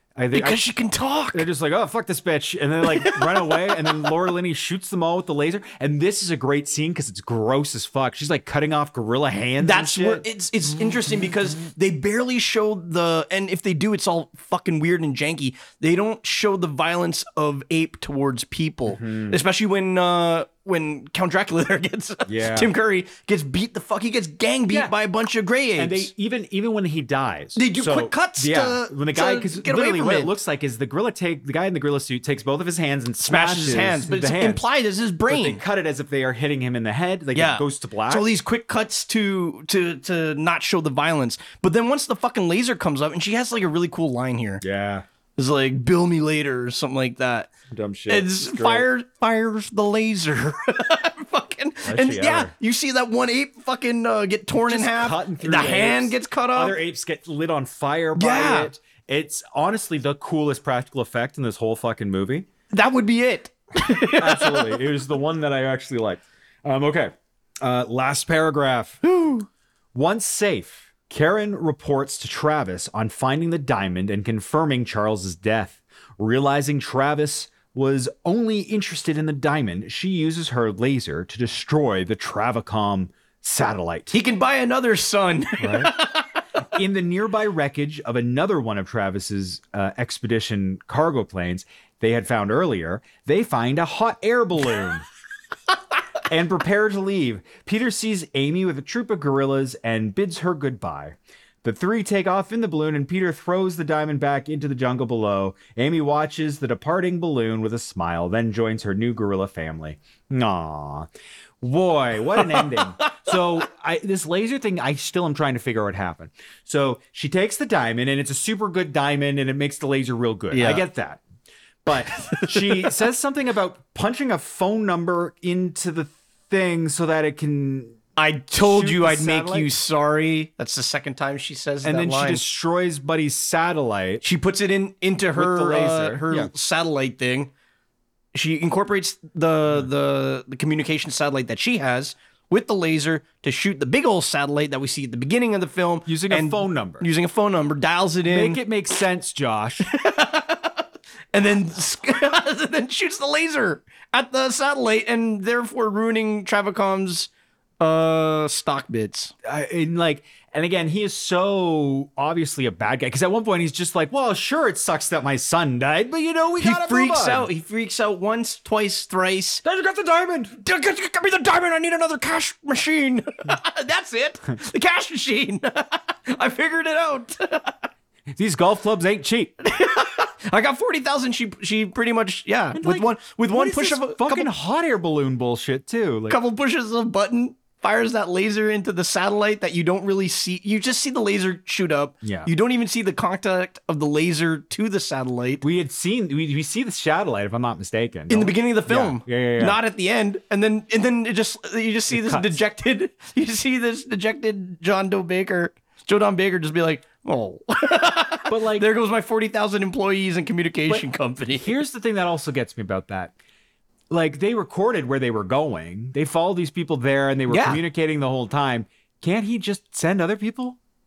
I think I- Because she can talk. they're just like, oh fuck this bitch, and then like run away. And then Laura Linney shoots them all with the laser. And this is a great scene because it's gross as fuck. She's like cutting off gorilla hands. That's and shit. what it's it's interesting because they barely show the and if they do it's all fucking weird and janky. They don't show the violence of ape towards people, Mm-hmm. especially when uh when Count Dracula there gets Yeah. Tim Curry gets beat the fuck he gets gang beat Yeah. by a bunch of gray apes. And they even even when he dies, They do quick cuts Yeah, to- when the guy to because get away literally from what it. it looks like is the gorilla take the guy in the gorilla suit takes both of his hands and smashes his hands, but the it's implied as his But they brain. cut it as if they are hitting him in the head. Like yeah, it goes to black. So all these quick cuts to to to not show the violence, but then once the fucking laser comes up, and she has like a really cool line here. yeah, It's like "bill me later" or something like that. dumb shit. It's Great. fire fires the laser. fucking and she yeah, ever. you see that one ape fucking uh, get torn Just in half. cutting The, through the hand apes. gets cut off. Other apes get lit on fire by Yeah. it. It's honestly the coolest practical effect in this whole fucking movie. that would be it. Absolutely, it was the one that I actually liked. Um, okay, uh, last paragraph. Once safe, Karen reports to Travis on finding the diamond and confirming Charles's death. Realizing Travis was only interested in the diamond, she uses her laser to destroy the Travacom satellite. He can buy another son. in the nearby wreckage of another one of Travis's uh, expedition cargo planes they had found earlier, they find a hot air balloon. and prepare to leave. Peter sees Amy with a troop of gorillas and bids her goodbye. The three take off in the balloon, and Peter throws the diamond back into the jungle below. Amy watches the departing balloon with a smile, then joins her new gorilla family. Aww. Boy, what an ending. so I this laser thing, I still am trying to figure out what happened. So she takes the diamond and it's a super good diamond and it makes the laser real good. Yeah. I get that. But she says something about punching a phone number into the thing so that it can I told Shoot you the I'd make you satellite? sorry. That's the second time she says and that then line. she destroys Buddy's satellite. she puts it in into her the laser, uh, her yeah. satellite thing. She incorporates the the the communication satellite that she has with the laser to shoot the big old satellite that we see at the beginning of the film Using a phone number. Using a phone number, dials it in, Make it make sense, Josh. and then then shoots the laser at the satellite, and therefore ruining Travicom's uh stock bits. I- and like and again he is so obviously a bad guy because at one point he's just like well sure it sucks that my son died but you know we He gotta move freaks on. out. He freaks out once, twice, thrice. Dad, you got the diamond Give me the diamond. I need another cash machine. That's it. The cash machine. I figured it out. these golf clubs ain't cheap I got forty thousand. She she pretty much yeah with like, one with What one is push this of a fucking couple, hot air balloon bullshit too. Like, couple pushes of a button fires that laser into the satellite that you don't really see. You just see the laser shoot up. Yeah. You don't even see the contact of the laser to the satellite we had seen we, we see the satellite if I'm not mistaken. in don't the we? beginning of the film. Yeah, yeah, yeah. Not at the end. And then and then it just you just see this cuts. dejected you see this dejected John Doe Baker, Joe Don Baker just be like, oh but like there goes my forty thousand employees and communication company. Here's the thing that also gets me about that. Like they recorded where they were going. They followed these people there and they were Yeah. communicating the whole time. Can't he just send other people